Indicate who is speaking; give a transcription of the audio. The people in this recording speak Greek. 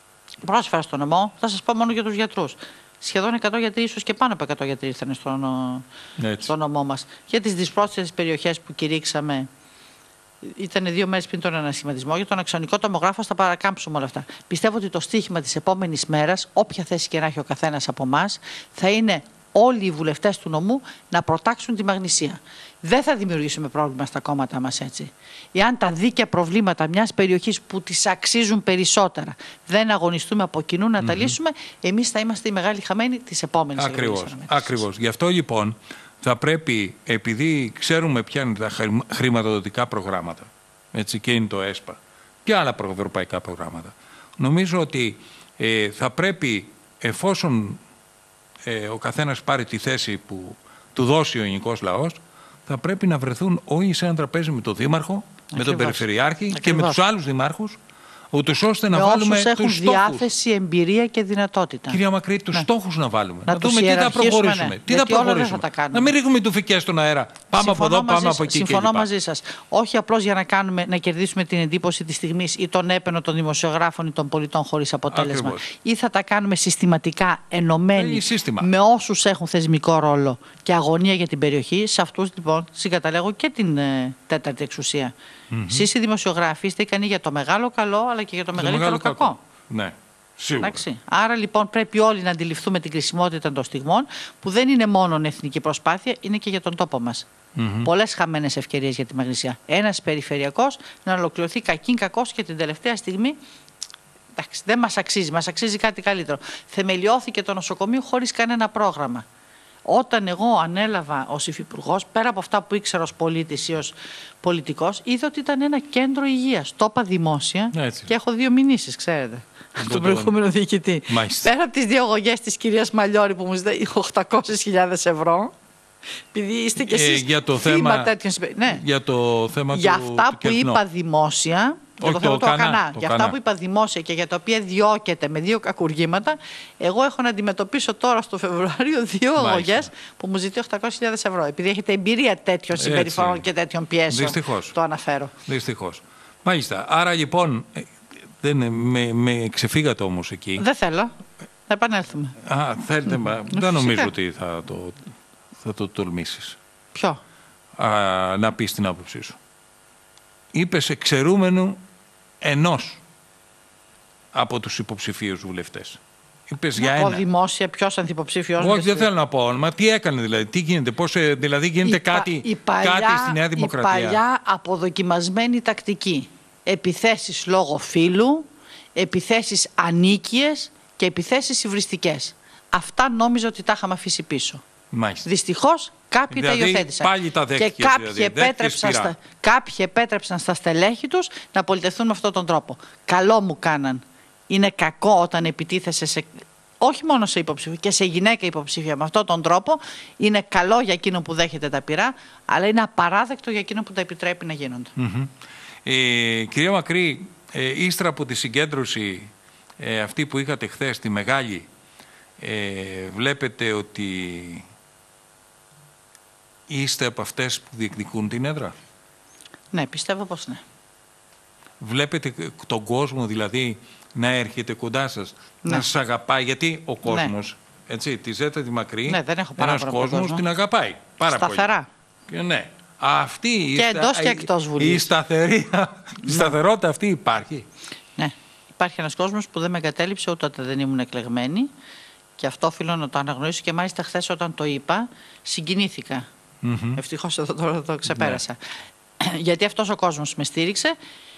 Speaker 1: πρόσφερα στο νομό, θα σας πω μόνο για τους γιατρούς. Σχεδόν 100 γιατροί, ίσως και πάνω από 100 γιατροί ήρθαν στο, νο... στο νομό μας. Για τις δυσπρόσθετες περιοχές που κηρύξαμε, ήταν δύο μέρες πριν τον ανασχηματισμό. Για τον αξονικό τομογράφο θα παρακάμψουμε όλα αυτά. Πιστεύω ότι το στίχημα της επόμενης μέρας, όποια θέση και να έχει ο καθένας από εμάς, θα είναι όλοι οι βουλευτές του νομού να προτάξουν τη μαγνησία. Δεν θα δημιουργήσουμε πρόβλημα στα κόμματα μας έτσι. Εάν τα δίκαια προβλήματα μιας περιοχής που τις αξίζουν περισσότερα δεν αγωνιστούμε από κοινού να τα λύσουμε, εμείς θα είμαστε οι μεγάλοι χαμένοι τη επόμενη
Speaker 2: Ακριβώς. Ακριβώς. Γι' αυτό λοιπόν θα πρέπει, επειδή ξέρουμε ποια είναι τα χρηματοδοτικά προγράμματα, έτσι και είναι το ΕΣΠΑ και άλλα ευρωπαϊκά προγράμματα, νομίζω ότι ε, θα πρέπει εφόσον ε, ο καθένας πάρει τη θέση που του δώσει ο ελληνικός λαός, θα πρέπει να βρεθούν όλοι σε ένα τραπέζι με τον Δήμαρχο, με τον Περιφερειάρχη και με τους άλλους Δημάρχους ούτως ώστε να βάλουμε
Speaker 1: όσους έχουν διάθεση, εμπειρία και δυνατότητα.
Speaker 2: Κυρία Μακρύ, τους ναι. στόχους να βάλουμε. Να, να δούμε τι θα προχωρήσουμε. Ναι. Τι θα προχωρήσουμε. Θα να μην ρίχνουμε τουφικέ στον αέρα. Πάμε από εδώ, πάμε από εκεί.
Speaker 1: Συμφωνώ μαζί σας. Όχι απλώς για να, κάνουμε, να κερδίσουμε την εντύπωση της στιγμής ή τον έπαινο των δημοσιογράφων ή των πολιτών χωρίς αποτέλεσμα. Ακριβώς. Ή θα τα κάνουμε συστηματικά ενωμένοι με όσους έχουν θεσμικό ρόλο και αγωνία για την περιοχή. Σε αυτούς λοιπόν συγκαταλέγω και την ε, τέταρτη εξουσία. Mm-hmm. Εσείς οι δημοσιογράφοι είστε ικανοί για το μεγάλο καλό, αλλά και για το, το μεγαλύτερο κακό. κακό.
Speaker 2: Ναι. Σίγουρα.
Speaker 1: Εντάξει. Άρα λοιπόν πρέπει όλοι να αντιληφθούμε την κρισιμότητα των στιγμών που δεν είναι μόνο εθνική προσπάθεια, είναι και για τον τόπο μας. Mm-hmm. Πολλές χαμένες ευκαιρίες για τη Μαγνησία. Ένας περιφερειακός να ολοκληρωθεί κακήν κακός και την τελευταία στιγμή. Εντάξει, δεν μας αξίζει, μας αξίζει κάτι καλύτερο. Θεμελιώθηκε το νοσοκομείο χωρίς κανένα πρόγραμμα. Όταν εγώ ανέλαβα ως υφυπουργός, πέρα από αυτά που ήξερα ως πολίτης ή ως πολιτικός, είδα ότι ήταν ένα κέντρο υγείας. Το είπα δημόσια Έτσι. και έχω δύο μηνύσεις, ξέρετε. Από τον προηγούμενο διοικητή. Μάλιστα. Πέρα από τις δύο αγωγέ της κυρίας Μαλιόρη που μου ζητάει 800.000 ευρώ. Επειδή είστε κι εσείς ε,
Speaker 2: για το θέμα, τέτοιων ναι. Για το θέμα
Speaker 1: για αυτά που είπα δημόσια, για το, θέμα του ΟΚΑΝΑ. Για αυτά που είπα δημόσια και για τα οποία διώκεται με δύο κακουργήματα, εγώ έχω να αντιμετωπίσω τώρα στο Φεβρουάριο δύο αγωγές που μου ζητεί 800.000 ευρώ. Επειδή έχετε εμπειρία τέτοιων συμπεριφορών και τέτοιων πιέσεων. Δυστυχώς. Το αναφέρω.
Speaker 2: Δυστυχώς. Μάλιστα. Άρα λοιπόν. Ε, δεν, με, με ξεφύγατε όμως εκεί.
Speaker 1: Δεν θέλω. Θα επανέλθουμε.
Speaker 2: Α, θέλετε. δεν νομίζω ότι θα το, θα το τολμήσεις.
Speaker 1: Ποιο;
Speaker 2: Α, να πεις την άποψή σου. Είπε εξαιρούμενο ενός από τους υποψηφίους βουλευτές. Είπες για
Speaker 1: ένα. δημόσια ποιος ανθυποψήφιο.
Speaker 2: Όχι, δεν θέλω να πω όνομα. Τι έκανε δηλαδή, τι γίνεται, πώς, ε, δηλαδή γίνεται κάτι, η παλιά, κάτι στη Νέα Δημοκρατία.
Speaker 1: Η παλιά αποδοκιμασμένη τακτική. Επιθέσεις λόγω φύλου, επιθέσεις ανίκειες και επιθέσεις υβριστικές. Αυτά νόμιζα ότι τα είχαμε αφήσει πίσω. Δυστυχώς κάποιοι δηλαδή, τα υιοθέτησαν.
Speaker 2: Πάλι τα
Speaker 1: και κάποιοι, δηλαδή, επέτρεψαν στα, κάποιοι επέτρεψαν στα στελέχη τους να πολιτευτούν με αυτόν τον τρόπο. Καλό μου κάναν. Είναι κακό όταν επιτίθεσαι σε, όχι μόνο σε υποψήφιο, και σε γυναίκα υποψήφια με αυτόν τον τρόπο. Είναι καλό για εκείνο που δέχεται τα πειρά, αλλά είναι απαράδεκτο για εκείνο που τα επιτρέπει να γίνονται.
Speaker 2: Mm-hmm. Ε, κυρία Μακρύ, ε, ύστερα από τη συγκέντρωση ε, αυτή που είχατε χθες, τη μεγάλη, ε, βλέπετε ότι Είστε από αυτές που διεκδικούν την έδρα;
Speaker 1: Ναι, πιστεύω πως ναι.
Speaker 2: Βλέπετε τον κόσμο δηλαδή να έρχεται κοντά σας, ναι. να σας αγαπάει, γιατί ο ναι. κόσμος, ναι. έτσι, τη ζέτα τη μακρύ,
Speaker 1: ναι, δεν έχω ένας
Speaker 2: κόσμος κόσμο. την αγαπάει πάρα
Speaker 1: Σταθερά.
Speaker 2: πολύ. ναι. Αυτή
Speaker 1: και εντός και εκτός Βουλής.
Speaker 2: Η, σταθερή, η σταθερότητα αυτή υπάρχει.
Speaker 1: Ναι. Υπάρχει ένας κόσμος που δεν με εγκατέλειψε ούτε όταν δεν ήμουν εκλεγμένη και αυτό οφείλω να το αναγνωρίσω και μάλιστα χθες όταν το είπα συγκινήθηκα. Mm-hmm. Ευτυχώς εδώ τώρα το ξεπέρασα. Ναι. Γιατί αυτός ο κόσμος με στήριξε